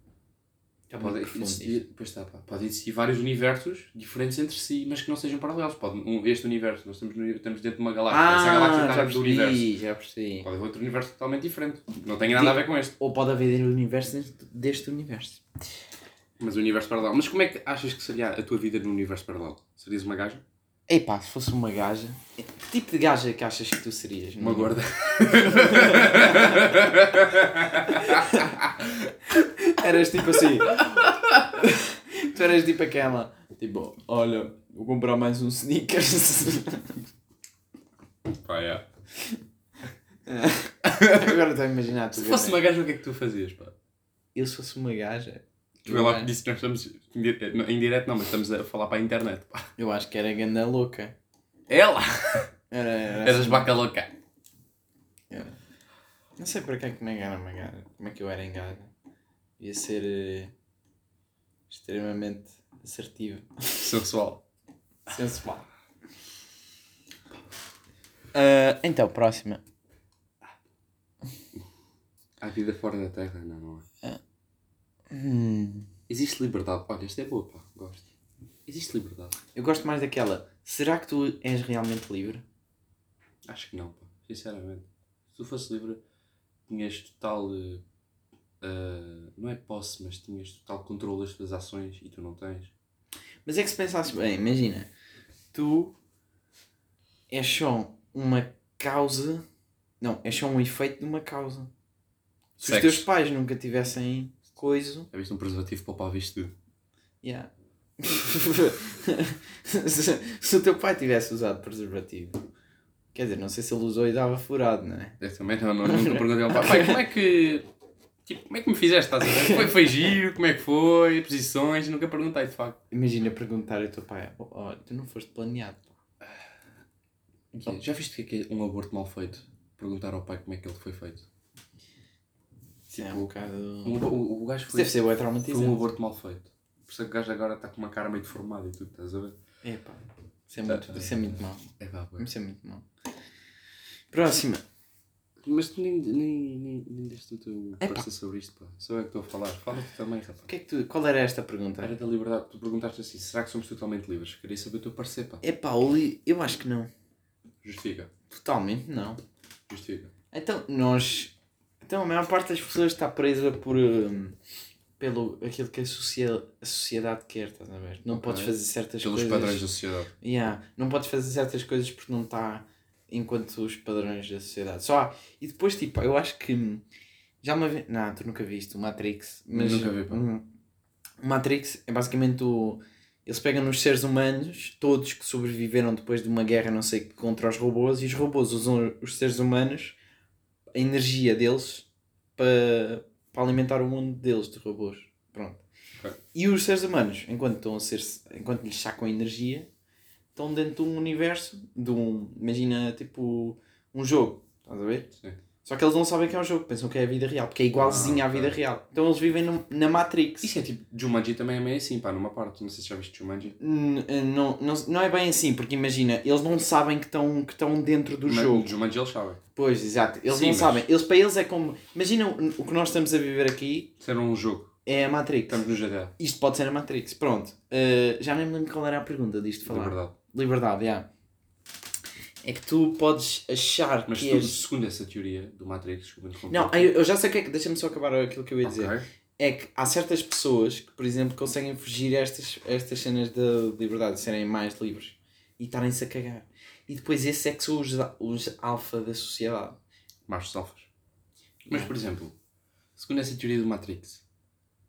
Tá muito Pode profundo isto. existir, pois está, pá. Pode existir vários universos diferentes entre si, mas que não sejam paralelos. Pode, um- este universo, nós estamos, no- estamos dentro de uma galáxia, essa galáxia Ah, está já dentro do universo. percebi, já percebi. Pode haver outro universo totalmente diferente. Não tem nada a ver com este. Ou pode haver universo dentro deste universo. Mas o universo paralelo. Mas como é que achas que seria a tua vida no universo paralelo? Serias uma gaja? Epá, se fosse uma gaja. Que tipo de gaja que achas que tu serias? Uma não? gorda. Eras tipo assim. tu eras tipo aquela. Tipo, olha, vou comprar mais um sneakers. Pá, é. Agora estou a né? imaginar tu. Se fosse uma gaja, o que é que tu fazias, pá? Eu se fosse uma gaja. Tu é lá que disse que nós estamos. Em dire- em direto não, mas estamos a falar para a internet. pá. Eu acho que era ganda louca. Ela! Era, era Eras vaca louca. Era. Não sei para que como é que era uma gaja. Como é que eu era em gaja. Ia ser eh, extremamente assertivo, Sexual. sensual. Ah, então, próxima. Há vida fora da Terra, não, não é? Hum, Existe liberdade. Olha, esta é boa, pá. Gosto. Existe liberdade. eu gosto mais daquela. Será que tu és realmente livre? Acho que não, pá. Sinceramente. Se tu fosse livre, tinhas total. eh, eh, não é posse, mas tinhas total controle das tuas ações e tu não tens. Mas é que se pensasse bem, imagina, tu és só uma causa, não, és só um efeito de uma causa. Se os Sexo. teus pais nunca tivessem coisa, Já viste um preservativo para o pau visto tudo? yeah. se, se o teu pai tivesse usado preservativo, quer dizer, não sei se ele usou e dava furado, não é? Eu também não, não, nunca perguntei ao pai. Pai, como é que. Tipo, como é que me fizeste? Estás a ver? Foi, foi giro, como é que foi? Posições, nunca perguntei de facto. Imagina perguntar ao teu pai: "Oh, oh, tu não foste planeado, pá." Já viste o que é que é um aborto mal feito? Perguntar ao pai como é que ele foi feito. Isso é um Um- bocado. o, o gajo Isso foi. deve ser bem Foi um traumatizante. aborto mal feito. Por isso é que o gajo agora está com uma cara meio deformada e tudo, estás a ver? É pá, isso é muito, isso é muito mau. É pá, pá. Isso é muito mau. Próxima. Mas tu nem, nem, nem, nem deste o teu É pá. parecer sobre isto, pá. Sou eu que estou a falar. Fala tu também, rapaz. O que é que tu, qual era esta pergunta? Era da liberdade. Tu perguntaste assim, será que somos totalmente livres? Queria saber o teu parecer, pá. É pá, o li- eu acho que não. Justifica. Totalmente não. Justifica. Então, nós. Então, a maior parte das pessoas está presa por. hum, pelo aquilo que a, socia- a sociedade quer, estás a ver? Não Ok. podes fazer certas Pelos coisas. padrões da sociedade. Yeah, não podes fazer certas coisas porque não está enquanto os padrões da sociedade. Só há- E depois, tipo, eu acho que. Já uma vez. Não, tu nunca viste o Matrix. Mas Nunca vi, pá. Hum, O Matrix é basicamente o. Eles pegam nos seres humanos, todos que sobreviveram depois de uma guerra, não sei, contra os robôs, e os robôs usam os seres humanos, a energia deles, para, para alimentar o mundo deles, de robôs. Pronto. Ok. E os seres humanos, enquanto, estão a ser, enquanto lhes sacam energia, estão dentro de um universo, de um, imagina, tipo, um jogo, estás a ver? Sim. Só que eles não sabem que é um jogo, pensam que é a vida real, porque é igualzinho Ah, à vida ok. real. Então eles vivem num- na Matrix. Isso é tipo, Jumanji também é meio assim, pá, numa parte. Não sei se já viste Jumanji. N- n- Não, não, não é bem assim, porque imagina, eles não sabem que estão que estão dentro do Mas jogo. Jumanji eles sabem. Pois, exato. Eles Sim, não mas- sabem. Eles, para eles é como. Imagina o- o que nós estamos a viver aqui Ser um jogo. é a Matrix. Estamos no GTA. Isto pode ser a Matrix. Pronto. Uh, já nem me lembro qual era a pergunta disto falar. Liberdade, Liberdade. já. É que tu podes achar Mas que tu, és. segundo essa teoria do Matrix, desculpa interromper. é Não, eu eu já sei o que é que. Deixa-me só acabar aquilo que eu ia dizer. Ok. é que há certas pessoas que, por exemplo, conseguem fugir a estas, a estas cenas da liberdade, de serem mais livres e estarem-se a cagar. E depois esses é que são os, os alfa da sociedade. machos alfas. É. Mas, por exemplo, segundo essa teoria do Matrix,